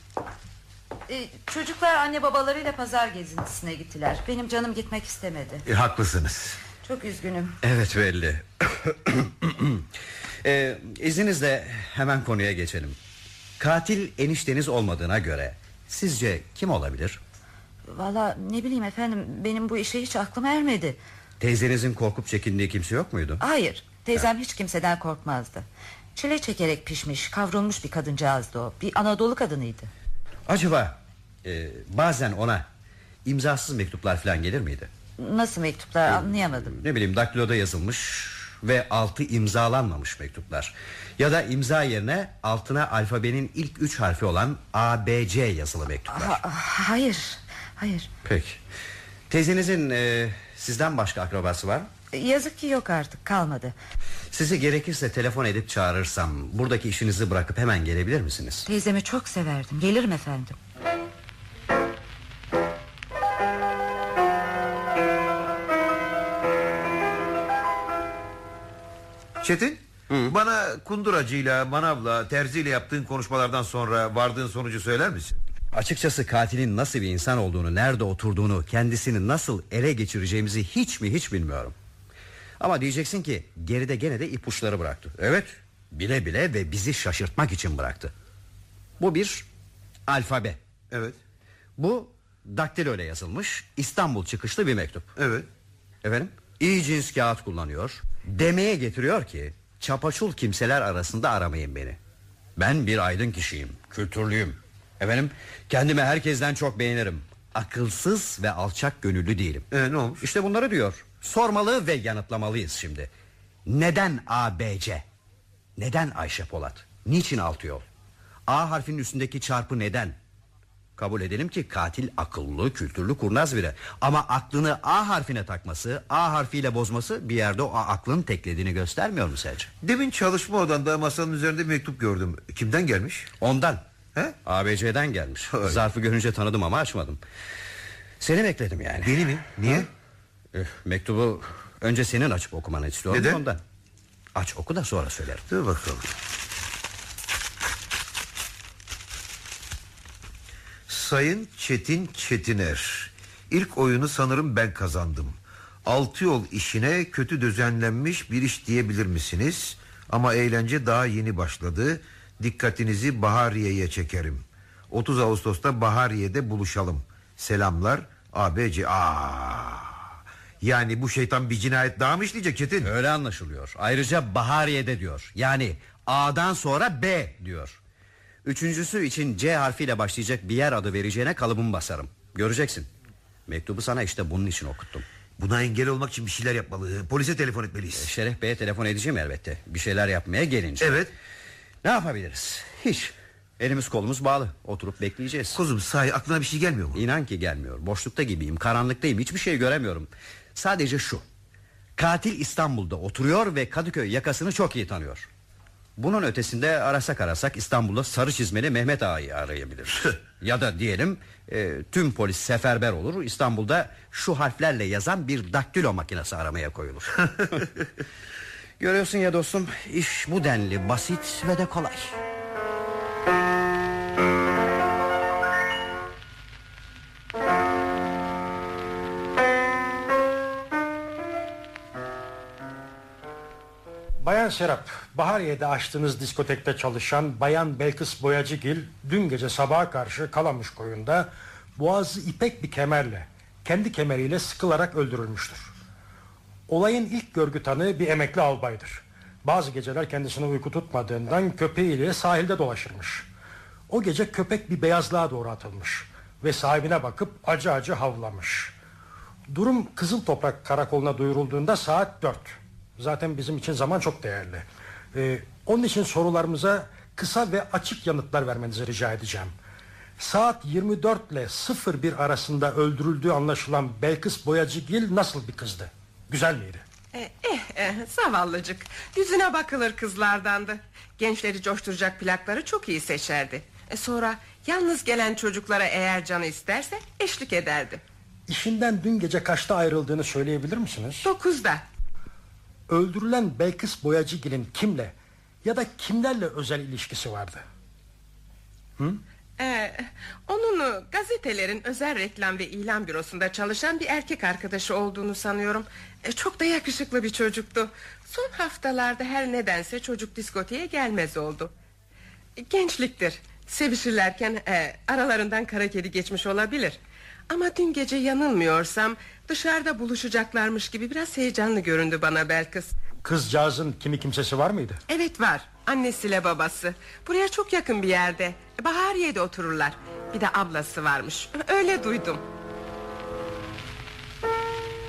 Ee, Çocuklar anne babalarıyla pazar gezintisine gittiler Benim canım gitmek istemedi E, haklısınız. Çok üzgünüm Evet belli. ee, izninizle hemen konuya geçelim. Katil enişteniz olmadığına göre sizce kim olabilir? Valla ne bileyim efendim Benim bu işe hiç aklım ermedi Teyzenizin korkup çekindiği kimse yok muydu? Hayır teyzem hiç kimseden korkmazdı Çile çekerek pişmiş kavrulmuş bir kadıncağızdı o Bir Anadolu kadınıydı Acaba e, bazen ona imzasız mektuplar falan gelir miydi? Nasıl mektuplar anlayamadım Ne bileyim daktiloda yazılmış ve altı imzalanmamış mektuplar. Ya da imza yerine altına alfabenin ilk üç harfi olan A, B, C yazılı mektuplar. Ha- hayır, hayır. Peki. Teyzenizin e, sizden başka akrabası var mı? Yazık ki yok artık kalmadı. Sizi gerekirse telefon edip çağırırsam buradaki işinizi bırakıp hemen gelebilir misiniz? Teyzemi çok severdim. Gelirim efendim. Çetin bana kunduracıyla manavla terziyle yaptığın konuşmalardan sonra vardığın sonucu söyler misin? Açıkçası katilin nasıl bir insan olduğunu, nerede oturduğunu, kendisini nasıl ele geçireceğimizi hiç mi hiç bilmiyorum. Ama diyeceksin ki geride gene de ipuçları bıraktı. Evet, bile bile ve bizi şaşırtmak için bıraktı. Bu bir alfabe. Evet Bu daktilo ile yazılmış İstanbul çıkışlı bir mektup. evet Efendim? İyi cins kağıt kullanıyor. Demeye getiriyor ki çapaçul kimseler arasında aramayın beni. Ben bir aydın kişiyim, kültürlüyüm. Efendim, kendimi herkesten çok beğenirim. Akılsız ve alçak gönüllü değilim. Ee, ne olmuş? İşte bunları diyor. Sormalı ve yanıtlamalıyız şimdi. Neden ABC? Neden Ayşe Polat? Niçin altı yol? A harfinin üstündeki çarpı neden? Kabul edelim ki katil akıllı, kültürlü, kurnaz biri. Ama aklını A harfine takması, A harfiyle bozması bir yerde o aklın teklediğini göstermiyor mu sence? Demin çalışma odanda masanın üzerinde bir mektup gördüm Kimden gelmiş? Ondan. He? ABC'den gelmiş. Öyle. Zarfı görünce tanıdım ama açmadım. Seni bekledim yani. Beni mi? Niye? Eh, Mektubu önce senin açıp okumanı istiyorum Neden? ondan. Aç oku da sonra söylerim. Dur bakalım. Sayın Çetin Çetiner. İlk oyunu sanırım ben kazandım. Altı yol işine kötü düzenlenmiş bir iş diyebilir misiniz? Ama eğlence daha yeni başladı. Dikkatinizi Bahariye'ye çekerim. 30 Ağustos'ta Bahariye'de buluşalım. Selamlar ABC. Aa. Yani bu şeytan bir cinayet daha mı işleyecek Çetin? Öyle anlaşılıyor. Ayrıca Bahariye'de diyor. Yani A'dan sonra B diyor. Üçüncüsü için C harfiyle başlayacak bir yer adı vereceğine kalıbımı basarım. Göreceksin. Mektubu sana işte bunun için okuttum. Buna engel olmak için bir şeyler yapmalı. Polise telefon etmeliyiz. Şeref Bey'e telefon edeceğim elbette. Bir şeyler yapmaya gelince. Evet. Ne yapabiliriz? Hiç. Elimiz kolumuz bağlı. Oturup bekleyeceğiz. Kuzum sahi aklına bir şey gelmiyor mu? İnan ki gelmiyor. Boşlukta gibiyim, karanlıktayım. Hiçbir şey göremiyorum. Sadece şu. Katil İstanbul'da oturuyor ve Kadıköy yakasını çok iyi tanıyor. Bunun ötesinde arasak arasak İstanbul'da sarı çizmeli Mehmet Ağa'yı arayabilir. ya da diyelim e, tüm polis seferber olur. İstanbul'da şu harflerle yazan bir daktilo makinesi aramaya koyulur. Görüyorsun ya dostum iş bu denli basit ve de kolay. Bayan Serap, Bahariye'de açtığınız diskotekte çalışan Bayan Belkıs Boyacıgil dün gece sabaha karşı Kalamış koyunda boğazı ipek bir kemerle, kendi kemeriyle sıkılarak öldürülmüştür. Olayın ilk görgü tanığı bir emekli albaydır. Bazı geceler kendisine uyku tutmadığından köpeğiyle sahilde dolaşırmış. O gece köpek bir beyazlığa doğru atılmış ve sahibine bakıp acı acı havlamış. Durum Kızıl Toprak Karakolu'na duyurulduğunda saat 4. Zaten bizim için zaman çok değerli. Ee, onun için sorularımıza kısa ve açık yanıtlar vermenizi rica edeceğim. Saat 24 ile 01 arasında öldürüldüğü anlaşılan Belkıs Boyacıgil nasıl bir kızdı? Güzel miydi? Eh, eh, eh, zavallıcık Yüzüne bakılır kızlardandı Gençleri coşturacak plakları çok iyi seçerdi e Sonra yalnız gelen çocuklara eğer canı isterse eşlik ederdi İşinden dün gece kaçta ayrıldığını söyleyebilir misiniz? Dokuzda Öldürülen Belkıs Boyacıgil'in kimle ya da kimlerle özel ilişkisi vardı? Ee, onun gazetelerin özel reklam ve ilan bürosunda çalışan bir erkek arkadaşı olduğunu sanıyorum. E, çok da yakışıklı bir çocuktu. Son haftalarda her nedense çocuk diskoteye gelmez oldu. Gençliktir. Sevişirlerken e, aralarından kara kedi geçmiş olabilir. Ama dün gece yanılmıyorsam dışarıda buluşacaklarmış gibi biraz heyecanlı göründü bana Belkıs. Kızcağızın kimi kimsesi var mıydı? Evet var annesiyle babası Buraya çok yakın bir yerde Bahariye'de otururlar Bir de ablası varmış Öyle duydum